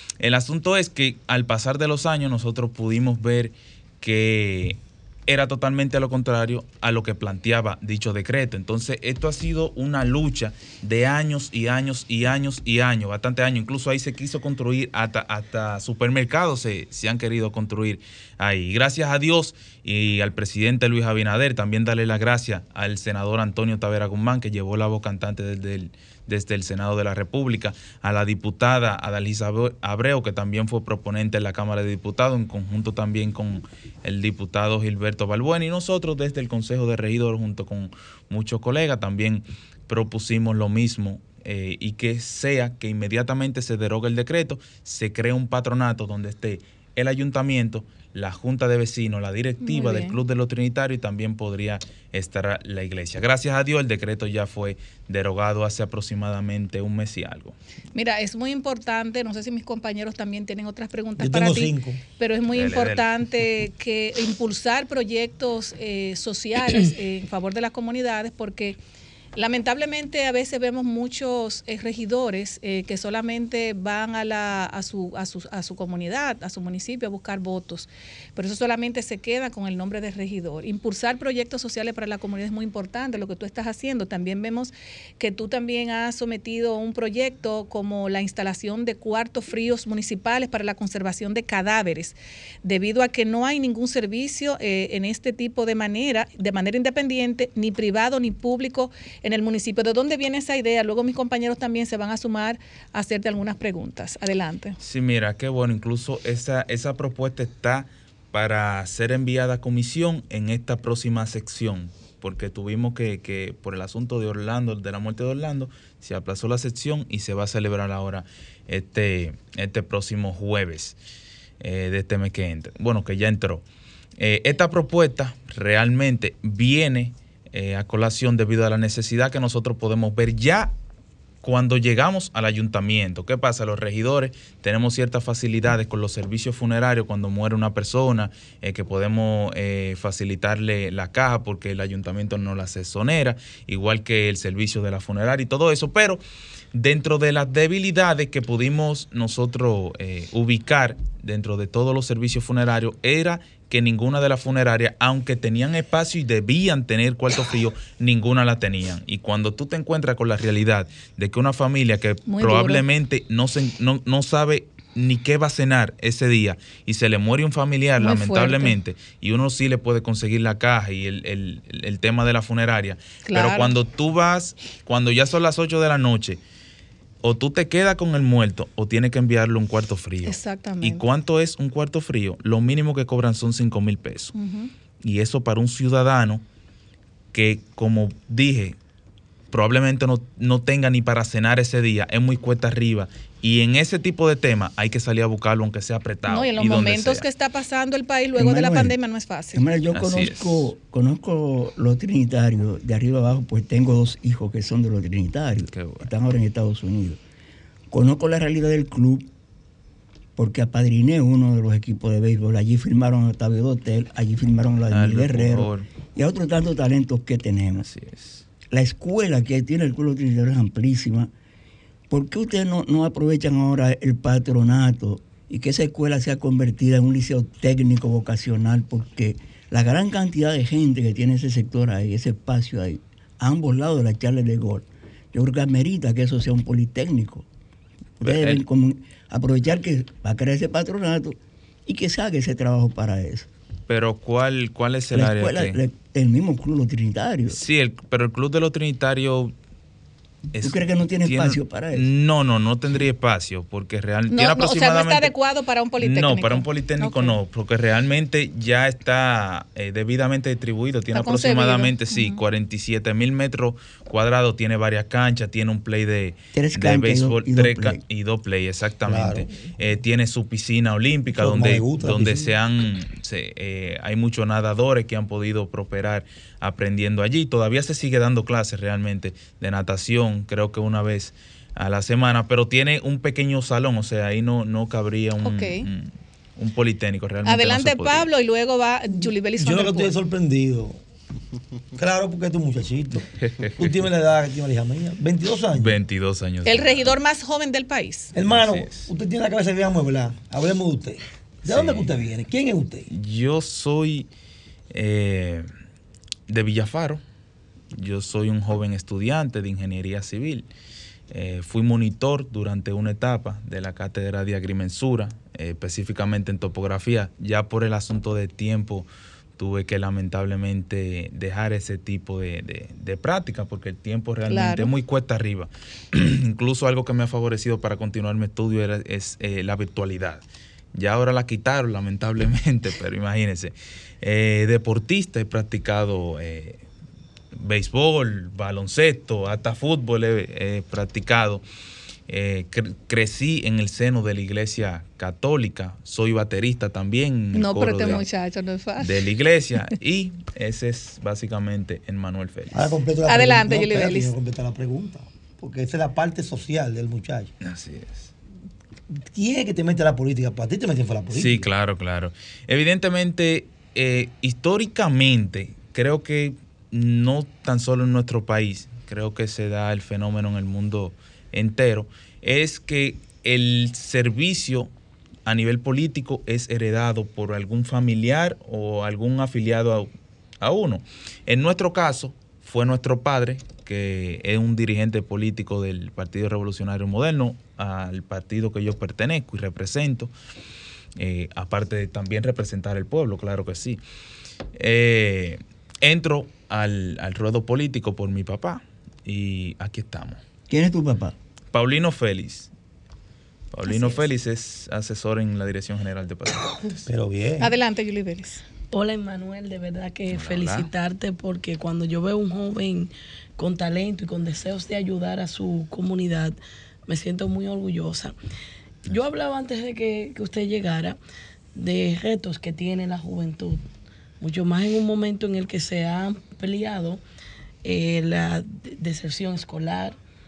el asunto es que al pasar de los años nosotros pudimos ver que era totalmente a lo contrario a lo que planteaba dicho decreto. Entonces, esto ha sido una lucha de años y años y años y años, bastante años. Incluso ahí se quiso construir hasta, hasta supermercados se, se han querido construir ahí. Gracias a Dios y al presidente Luis Abinader, también darle las gracias al senador Antonio Tavera Guzmán, que llevó la voz cantante desde el, desde el Senado de la República, a la diputada Adalisa Abre- Abreu, que también fue proponente en la Cámara de Diputados, en conjunto también con el diputado Gilberto Balbuena, y nosotros desde el Consejo de Regidores, junto con muchos colegas, también propusimos lo mismo. eh, y que sea que inmediatamente se derogue el decreto, se cree un patronato donde esté el ayuntamiento, la junta de vecinos, la directiva del. Club de los Trinitarios y también podría estar la iglesia. Gracias a Dios el decreto ya fue derogado hace aproximadamente un mes y algo. Mira, es muy importante, no sé si mis compañeros también tienen otras preguntas Yo para tengo ti, cinco. pero es muy Dele, dele. importante que impulsar proyectos eh, sociales en favor de las comunidades porque lamentablemente a veces vemos muchos eh, regidores eh, que solamente van a, la, a, su, a, su, a su comunidad, a su municipio a buscar votos, pero eso solamente se queda con el nombre de regidor. Impulsar proyectos sociales para la comunidad es muy importante, lo que tú estás haciendo. También vemos que tú también has sometido un proyecto como la instalación de cuartos fríos municipales para la conservación de cadáveres, debido a que no hay ningún servicio eh, en este tipo de manera, de manera independiente, ni privado ni público en el municipio. ¿De dónde viene esa idea? Luego mis compañeros también se van a sumar a hacerte algunas preguntas. Adelante. Sí, mira, qué bueno. Incluso esa, esa propuesta está para ser enviada a comisión en esta próxima sección, porque tuvimos que, que por el asunto de Orlando, de la muerte de Orlando, se aplazó la sección y se va a celebrar ahora este, este próximo jueves eh, de este mes que entra. Bueno, que ya entró. Eh, esta propuesta realmente viene eh, a colación debido a la necesidad que nosotros podemos ver ya cuando llegamos al ayuntamiento, ¿qué pasa? Los regidores tenemos ciertas facilidades con los servicios funerarios cuando muere una persona, eh, que podemos eh, facilitarle la caja porque el ayuntamiento no la exonera, igual que el servicio de la funeraria y todo eso, pero dentro de las debilidades que pudimos nosotros eh, ubicar dentro de todos los servicios funerarios era que ninguna de las funerarias, aunque tenían espacio y debían tener cuarto frío, ninguna la tenían. Y cuando tú te encuentras con la realidad de que una familia que Muy probablemente no, se, no, no sabe ni qué va a cenar ese día y se le muere un familiar, Muy lamentablemente, y uno sí le puede conseguir la caja y el, el- el tema de la funeraria. Claro. Pero cuando tú vas, cuando ya son las 8 de la noche, o tú te quedas con el muerto o tienes que enviarle un cuarto frío. Exactamente. ¿Y cuánto es un cuarto frío? Lo mínimo que cobran son 5 mil pesos. Y eso para un ciudadano que, como dije, probablemente no, no tenga ni para cenar ese día, es muy cuesta arriba. Y en ese tipo de temas hay que salir a buscarlo aunque sea apretado. No, y en los momentos que está pasando el país luego de la pandemia no es fácil. Yo Así conozco, conozco los trinitarios de arriba abajo, pues tengo dos hijos que son de los trinitarios, bueno. están ahora en Estados Unidos. Conozco la realidad del club porque apadriné uno de los equipos de béisbol. Allí firmaron a Octavio Dotel, allí firmaron a Vladimir Guerrero y a otros tantos talentos que tenemos. Así es. La escuela que tiene el Club Trinitario es amplísima. ¿Por qué ustedes no, no aprovechan ahora el patronato y que esa escuela sea convertida en un liceo técnico vocacional? Porque la gran cantidad de gente que tiene ese sector ahí, ese espacio ahí, a ambos lados de la charla de gol, yo creo que amerita que eso sea un politécnico. Ustedes El- deben como aprovechar que va a crear ese patronato y que saque ese trabajo para eso. Pero ¿cuál, cuál es el La área? escuela, que- la- el mismo Club Los Trinitarios. Sí, el- pero el Club de los Trinitarios ¿Tú crees que no tiene espacio para eso? No, no, no tendría espacio porque realmente No, tiene no, o sea, no aproximadamente está adecuado para un politécnico. no, para un politécnico no, porque realmente ya está eh, debidamente distribuido. Tiene Está concebido. aproximadamente, sí, 47 mil metros cuadrados, tiene varias canchas, tiene un play de, Tres de canchas y dos- béisbol, y y dos play, exactamente. Eh, tiene su piscina olímpica Eso es donde, gusta, donde piscina. se han, se, eh, hay muchos nadadores que han podido prosperar aprendiendo allí. Todavía se sigue dando clases realmente de natación, creo que una vez a la semana, pero tiene un pequeño salón, o sea, ahí no, no cabría un, un, un politécnico realmente. Adelante. Pablo y luego va Julie Bellis Yo lo que estoy sorprendido. Claro, porque es tu muchachito. Tú tienes la edad que tiene la hija mía. 22 años. 22 años. El regidor más joven del país. Hermano, usted tiene la cabeza bien amueblada. Hablemos de usted. ¿De dónde que usted viene? ¿Quién es usted? Yo soy eh, de Villafaro. Yo soy un joven estudiante de ingeniería civil. Eh, fui monitor durante una etapa de la cátedra de agrimensura, eh, específicamente en topografía. Ya por el asunto de tiempo tuve que lamentablemente dejar ese tipo de, de- de práctica porque el tiempo realmente Claro. es muy cuesta arriba. Incluso algo que me ha favorecido para continuar mi estudio era- es eh, la virtualidad. Ya ahora la quitaron, lamentablemente, pero imagínense. Eh, deportista, he practicado eh, béisbol, baloncesto, hasta fútbol he, he practicado. Eh, cre- crecí en el seno de la iglesia católica, soy baterista también. No, pero este de- muchacho no es fácil. de la iglesia y ese es básicamente el Manuel Félix. Ahora completo la Adelante, pregunta. Espérate, yo completo la pregunta. Porque esa es la parte social del muchacho. Así es. ¿Quién es que te mete a la política? Para ti te meten fue la política. Sí, claro, claro. Evidentemente, eh, históricamente, creo que no tan solo en nuestro país, creo que se da el fenómeno en el mundo entero, es que el servicio a nivel político es heredado por algún familiar o algún afiliado a, a uno. En nuestro caso, fue nuestro padre, que es un dirigente político del Partido Revolucionario Moderno, al partido que yo pertenezco y represento, eh, aparte de también representar el pueblo, claro que sí. Eh, entro al, al ruedo político por mi papá y aquí estamos. ¿Quién es tu papá? Paulino Félix. Paulino es. Félix es asesor en la Dirección General de Patriotas. Pero bien. Adelante, Julie Bellis. Hola, Emanuel, de verdad que Hola, felicitarte porque cuando yo veo un joven con talento y con deseos de ayudar a su comunidad, me siento muy orgullosa. Yo hablaba antes de que, que usted llegara de retos que tiene la juventud, mucho más en un momento en el que se ha ampliado eh, la de- deserción escolar,